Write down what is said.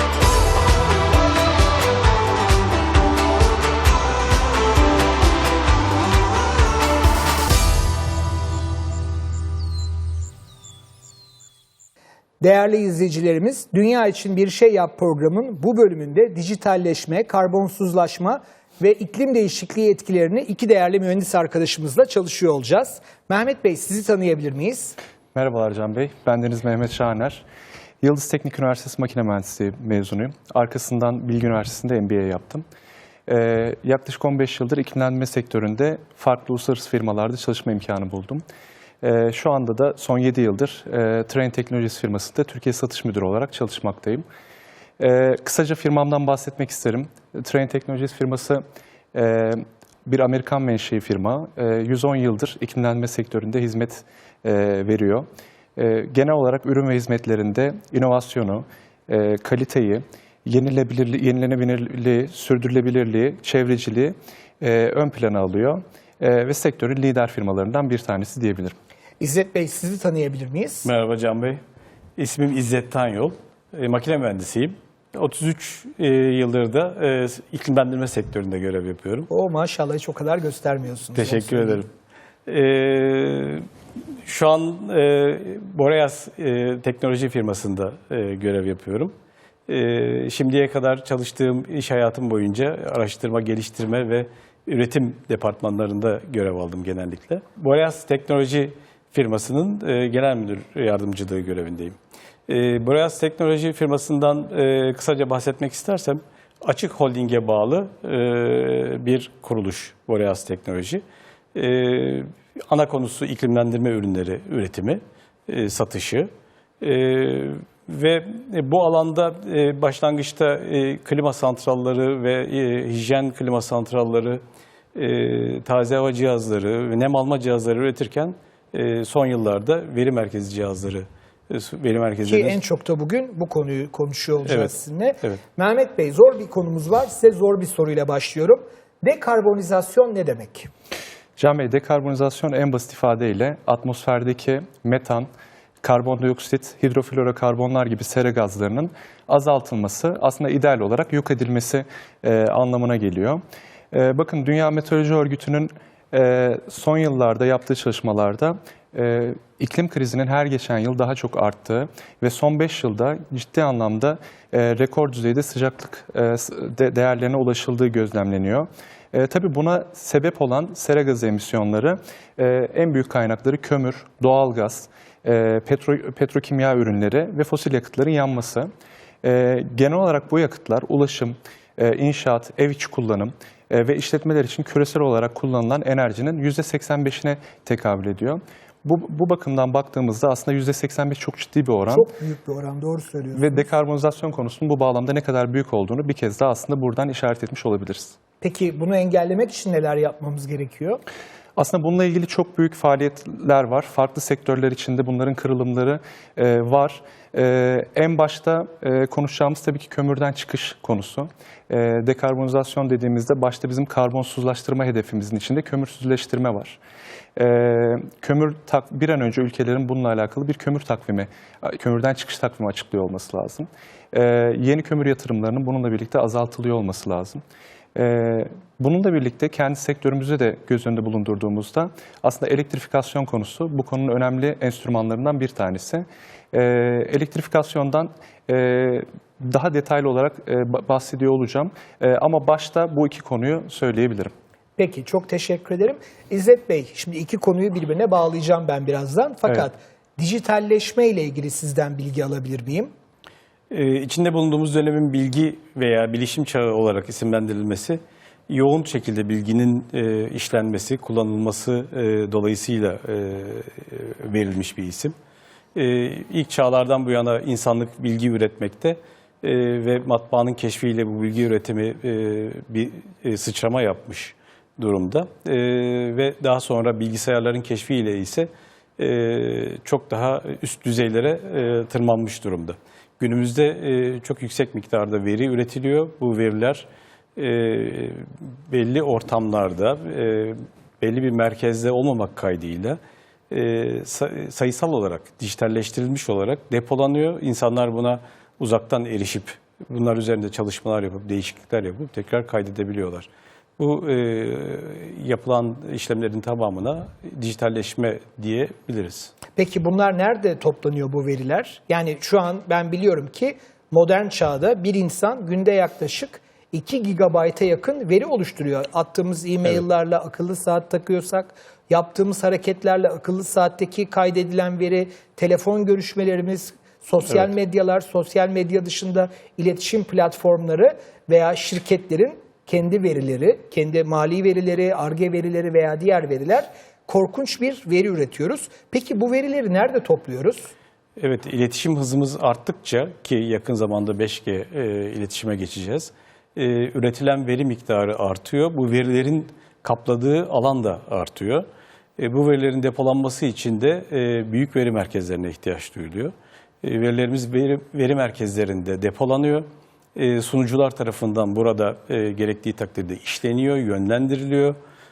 Değerli izleyicilerimiz, Dünya için Bir Şey Yap programın bu bölümünde dijitalleşme, karbonsuzlaşma ve iklim değişikliği etkilerini iki değerli mühendis arkadaşımızla çalışıyor olacağız. Mehmet Bey sizi tanıyabilir miyiz? Merhabalar Can Bey, bendeniz Mehmet Şahaner. Yıldız Teknik Üniversitesi Makine Mühendisliği mezunuyum. Arkasından Bilgi Üniversitesi'nde MBA yaptım. Ee, yaklaşık 15 yıldır iklimlenme sektöründe farklı uluslararası firmalarda çalışma imkanı buldum. Ee, şu anda da son 7 yıldır e, Train Teknolojisi firmasında Türkiye Satış Müdürü olarak çalışmaktayım. Ee, kısaca firmamdan bahsetmek isterim. Train Teknolojisi firması e, bir Amerikan menşei firma. E, 110 yıldır iklimlenme sektöründe hizmet e, veriyor. E, genel olarak ürün ve hizmetlerinde inovasyonu, e, kaliteyi, yenilebilirliği, yenilenebilirliği, sürdürülebilirliği, çevreciliği e, ön plana alıyor. E, ve sektörün lider firmalarından bir tanesi diyebilirim. İzzet Bey sizi tanıyabilir miyiz? Merhaba Can Bey. İsmim İzzet Tanyol. E, makine mühendisiyim. 33 e, yıldır da e, iklimlendirme sektöründe görev yapıyorum. O maşallah hiç o kadar göstermiyorsunuz. Teşekkür ederim. E, şu an e, Boreas e, teknoloji firmasında e, görev yapıyorum. E, şimdiye kadar çalıştığım iş hayatım boyunca araştırma, geliştirme ve üretim departmanlarında görev aldım genellikle. Boreas Teknoloji firmasının e, genel müdür yardımcılığı görevindeyim. E, Boreas Teknoloji firmasından e, kısaca bahsetmek istersem, Açık Holding'e bağlı bir kuruluş Boreas Teknoloji. Ana konusu iklimlendirme ürünleri üretimi, satışı. Ve bu alanda başlangıçta klima santralları ve hijyen klima santralları, taze hava cihazları ve nem alma cihazları üretirken son yıllarda veri merkezi cihazları, e, veri Ki merkezleri en çok da bugün bu konuyu konuşuyor olacağız Evet, sizinle. evet. Mehmet Bey zor bir konumuz var. Size zor bir soruyla başlıyorum. Dekarbonizasyon ne demek? Can Bey, dekarbonizasyon en basit ifadeyle atmosferdeki metan, karbondioksit, hidroflorokarbonlar gibi sera gazlarının azaltılması, aslında ideal olarak yok edilmesi e, anlamına geliyor. E, bakın Dünya Meteoroloji Örgütü'nün e, son yıllarda yaptığı çalışmalarda e, iklim krizinin her geçen yıl daha çok arttığı ve son 5 yılda ciddi anlamda e, rekor düzeyde sıcaklık e, değerlerine ulaşıldığı gözlemleniyor. E, tabii buna sebep olan sera gazı emisyonları e, en büyük kaynakları kömür, doğalgaz, e, petro, petrokimya ürünleri ve fosil yakıtların yanması. E, genel olarak bu yakıtlar ulaşım, e, inşaat, ev içi kullanım ve işletmeler için küresel olarak kullanılan enerjinin %85'ine tekabül ediyor. Bu, bu bakımdan baktığımızda aslında %85 çok ciddi bir oran. Çok büyük bir oran doğru söylüyorsunuz. Ve dekarbonizasyon konusunun bu bağlamda ne kadar büyük olduğunu bir kez daha aslında buradan işaret etmiş olabiliriz. Peki bunu engellemek için neler yapmamız gerekiyor? Aslında bununla ilgili çok büyük faaliyetler var. Farklı sektörler içinde bunların kırılımları e, var. E, en başta e, konuşacağımız tabii ki kömürden çıkış konusu. E, dekarbonizasyon dediğimizde başta bizim karbonsuzlaştırma hedefimizin içinde kömürsüzleştirme var. E, kömür tak, bir an önce ülkelerin bununla alakalı bir kömür takvimi, kömürden çıkış takvimi açıklıyor olması lazım. E, yeni kömür yatırımlarının bununla birlikte azaltılıyor olması lazım. Ee, Bununla birlikte kendi sektörümüzü de göz önünde bulundurduğumuzda aslında elektrifikasyon konusu bu konunun önemli enstrümanlarından bir tanesi. Ee, Elektrifikasyondan e, daha detaylı olarak e, ba- bahsediyor olacağım E, ama başta bu iki konuyu söyleyebilirim. Peki çok teşekkür ederim. İzzet Bey şimdi iki konuyu birbirine bağlayacağım ben birazdan. Fakat dijitalleşme ile ilgili sizden bilgi alabilir miyim? Ee, içinde bulunduğumuz dönemin bilgi veya bilişim çağı olarak isimlendirilmesi, yoğun şekilde bilginin e, işlenmesi, kullanılması e, dolayısıyla e, verilmiş bir isim. E, ilk çağlardan bu yana insanlık bilgi üretmekte e, ve matbaanın keşfiyle bu bilgi üretimi e, bir e, sıçrama yapmış durumda. E, ve daha sonra bilgisayarların keşfiyle ise e, çok daha üst düzeylere e, tırmanmış durumda. Günümüzde e, çok yüksek miktarda veri üretiliyor. Bu veriler e, belli ortamlarda, e, belli bir merkezde olmamak kaydıyla e, sa- sayısal olarak, dijitalleştirilmiş olarak depolanıyor. İnsanlar buna uzaktan erişip, bunlar üzerinde çalışmalar yapıp, değişiklikler yapıp tekrar kaydedebiliyorlar. Bu e, yapılan işlemlerin tamamına dijitalleşme diyebiliriz. Peki bunlar nerede toplanıyor bu veriler? Yani şu an ben biliyorum ki modern çağda bir insan günde yaklaşık 2 gigabayta yakın veri oluşturuyor. Attığımız e-maillerle akıllı saat takıyorsak, yaptığımız hareketlerle akıllı saatteki kaydedilen veri, telefon görüşmelerimiz, sosyal Evet. medyalar, sosyal medya dışında iletişim platformları veya şirketlerin kendi verileri, kendi mali verileri, arge verileri veya diğer veriler korkunç bir veri üretiyoruz. Peki bu verileri nerede topluyoruz? Evet, iletişim hızımız arttıkça ki yakın zamanda 5G e, iletişime geçeceğiz. e, üretilen veri miktarı artıyor. Bu verilerin kapladığı alan da artıyor. E, bu verilerin depolanması için de e, büyük veri merkezlerine ihtiyaç duyuluyor. E, verilerimiz veri, veri merkezlerinde depolanıyor. E, sunucular tarafından burada e, gerektiği takdirde işleniyor, yönlendiriliyor